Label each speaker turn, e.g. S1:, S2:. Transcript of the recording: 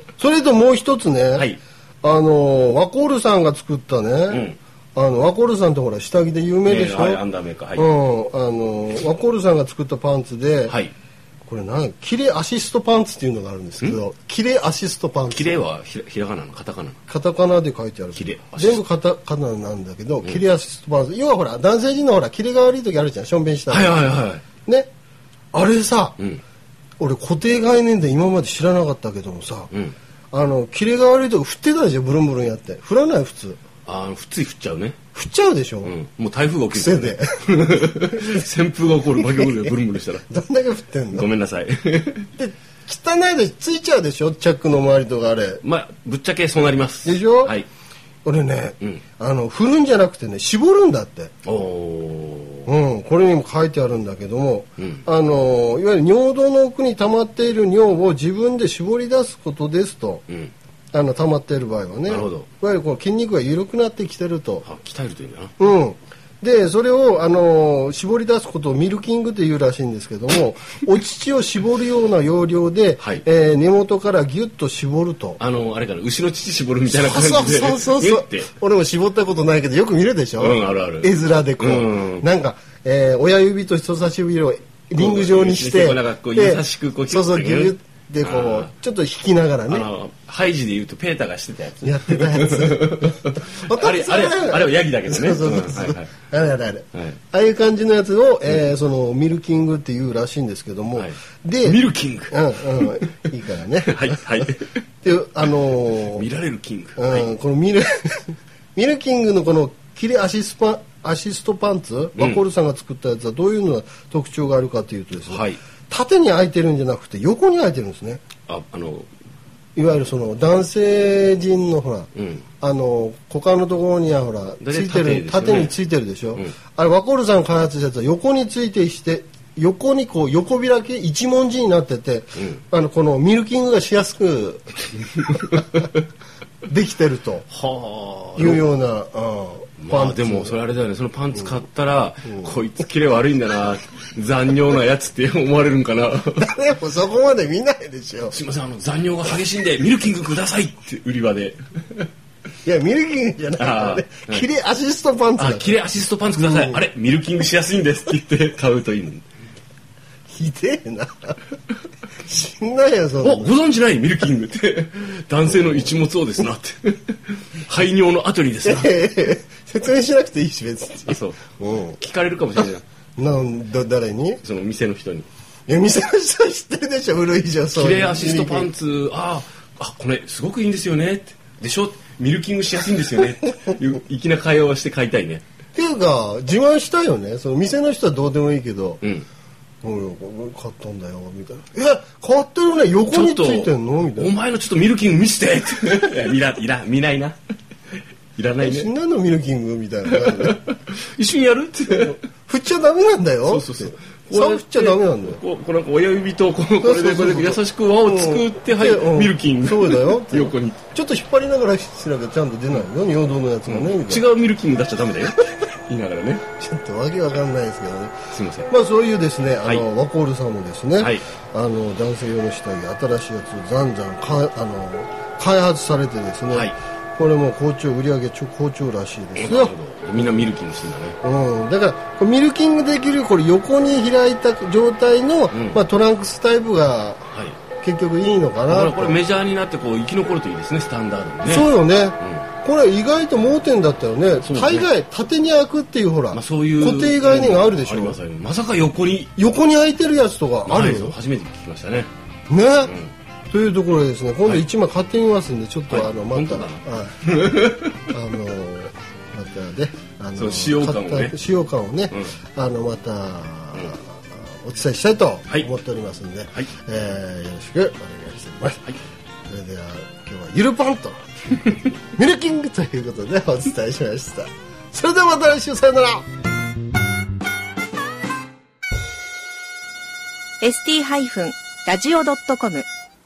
S1: それともう一つね、
S2: い
S1: あのワコールさんが作ったね、あのワコールさんってほら下着で有名でしょ、
S2: ねはいアンダーメーカーはい
S1: うん、あのワコールさんが作ったパンツで、
S2: はい。
S1: これなんキレアシストパンツっていうのがあるんですけどキレアシストパンツ
S2: 綺麗はひらひらがなの、カタカナの。
S1: カタカナで書いてある
S2: キレアシス
S1: 全
S2: ト
S1: 部カタカナなんだけど、キレアシストパンツ要はほら男性陣のほらキレが悪い時あるじゃんしょんべんしたら、
S2: はいはいはい。
S1: ねあれさ、
S2: うん。
S1: 俺固定概念で今まで知らなかったけどもさ、
S2: うん
S1: あのキレが悪いとこ振ってたでしょブルンブルンやって振らない普通
S2: あの、普通に振っちゃうね。
S1: 振っちゃうでしょ、
S2: うん。もう台風が起き
S1: 癖
S2: る。
S1: で
S2: 旋風が起こる、化け物でブルンブルンし たら。
S1: どんだけ振ってんの
S2: ごめんなさい。
S1: で汚いでついちゃうでしょチャックの周りとかあれ
S2: まあ、ぶっちゃけそうなります。
S1: でしょ
S2: はい。
S1: 俺ね、
S2: うん
S1: あの振るんじゃなくてね絞るんだって
S2: お
S1: う
S2: ー。
S1: ん、これにも書いてあるんだけども、
S2: うん
S1: あのいわゆる尿道の奥に溜まっている尿を自分で絞り出すことですと、
S2: うん。
S1: あの溜まっている場合はね
S2: なるほど
S1: いわゆるこの筋肉が緩くなってきてると、
S2: あ、鍛えるといいんだな。
S1: うん、でそれを、あのー絞り出すことをミルキングというらしいんですけど もお乳を絞るような要領で、
S2: はい
S1: えー根元からギュッと絞ると。
S2: あの、あれかな、牛の乳絞るみたいな感じ
S1: そう
S2: で。
S1: そうそう
S2: ギ
S1: そ
S2: ュ
S1: う
S2: って。
S1: 俺も絞ったことないけどよく見るでしょ、
S2: うんあるある
S1: 絵面でこう、
S2: うん
S1: なんか、えー親指と人差し指をリング状にして
S2: こうなんかこう
S1: で
S2: 優しくこうギュッて
S1: そうそうギュッでこ
S2: あ
S1: う
S2: ー
S1: ちょっと引きながら
S2: あ
S1: ね
S2: の、ハイジで言うとペーターがしてたやつ。
S1: やってたやつ
S2: あれ あれあれはヤギだけどね
S1: そうそうそう
S2: うんはいはい
S1: あれあれあれ、
S2: はい
S1: ああいう感じのやつを、えーそのミルキングっていうらしいんですけども、
S2: はい
S1: で
S2: 見る キング。
S1: うんうんいいからね
S2: はい、 はい。
S1: であのー
S2: 見られるキング。
S1: うん
S2: はい。
S1: このミル ミルキングのこの切れアシスパアシストパンツ、ワコールさんが作ったやつはどういうのが特徴があるかというとですね、
S2: はい
S1: 縦に開いてるんじゃなくて横に開いてるんですね
S2: あ、あの、
S1: いわゆるその男性陣のほら、
S2: うん
S1: あの股間のところにはほら
S2: 大
S1: つ
S2: 体
S1: いてる
S2: 縦ですよね
S1: 縦,、についてるでしょ、
S2: うん
S1: あれワコールさんが開発したやつは横についてして横にこう横開き一文字になってて、あのこのミルキングがしやす くできてると。
S2: はあ。
S1: いうような、うん
S2: まあでもそれあれだよねそのパンツ買ったら、こいつキレ悪いんだな残尿なやつって思われるんかな
S1: でもそこまで見ないでしょ
S2: すいませんあの残尿が激しいんでミルキングくださいって売り場で
S1: いやミルキングじゃないからね
S2: あー
S1: 切れアシストパンツだ
S2: あ
S1: から
S2: キレアシストパンツください、あれミルキングしやすいんですって言って買うといいのに
S1: ひでえな死んないよそんな
S2: お
S1: の
S2: ご存知ないミルキングって男性の一物をですなって 排尿の後にですな
S1: ええ説明しなくていいし別に
S2: あそう
S1: う
S2: 聞かれるかもしれない
S1: んなんだ誰にい
S2: その店の人に
S1: や店の人は知ってるでしょ古い以上
S2: 「キレアシストパン
S1: ツ
S2: ツあーあこれすごくいいんですよね」って「でしょミルキングしやすいんですよね」っていう粋な会話をして買いたいね
S1: っていうか自慢したよねその店の人はどうでもいいけど、
S2: うん
S1: うん、これ買ったんだよ、みたいな。え、買ってるね、横についてんのみた
S2: お
S1: いな。
S2: 前のちょっとミルキング見して っていやいらいら見ないないらない
S1: 死
S2: ね
S1: んだのミルキングみたいな感じで。
S2: 一緒にやるって
S1: 振っちゃダメなんだよ。
S2: そうそうそう
S1: って触っちゃダメなんだよ。
S2: こうこうなんか親指とこのこれでこれで優しく輪を作って
S1: うん
S2: はい
S1: うん
S2: ミルキング
S1: そうだよ
S2: 横に
S1: ちょっと引っ張りながらしなきゃちゃんと出ないよ、尿道のやつがね、みた
S2: 違
S1: いな。
S2: うミルキング出しちゃダメだよ言いながらね
S1: ちょっとわけわかんないですけどね。
S2: すいません
S1: まあそういうですね、あ
S2: はい
S1: の、ワコールさんもですね、
S2: はい
S1: あの、男性用の下着、新しいやつ、ざんざん、か、あの、開発されてですね、
S2: はい
S1: これも好調、売り上げちょ好調らしいですよ。
S2: みんなミルキングしてんだね
S1: うん、だからこうミルキングできるこれ横に開いた状態の、
S2: ん
S1: まあ、トランクスタイプが
S2: はい
S1: 結局いいのか
S2: だから
S1: な
S2: ことれメジャーになってこう生き残るといいですねスタンダードにね
S1: そうよね、
S2: ん
S1: これ意外と盲点だったよね
S2: そうです
S1: 大
S2: ね
S1: 概縦に開くっていうほら、
S2: まあそういう
S1: 固定概念があるでし
S2: あ
S1: ょ
S2: りますありますまさか横に
S1: 横に開いてるやつとかあ
S2: ない
S1: る
S2: ぞ
S1: よ、
S2: 初めて聞きましたね
S1: ね、というところでですね今度1枚買ってみますんで、ちょっと
S2: はい
S1: あのまた、
S2: 本
S1: はいあのまたねあ
S2: そ
S1: の
S2: う使用感をね
S1: 買った使用感をね、あのまた、お伝えしたいと
S2: はい
S1: 思っておりますんで、
S2: はい
S1: えーよろしくお願いします、それでは今日はゆるパンとミルキングということでお伝えしましたそれではまた来週さよなら
S3: ST-radio.com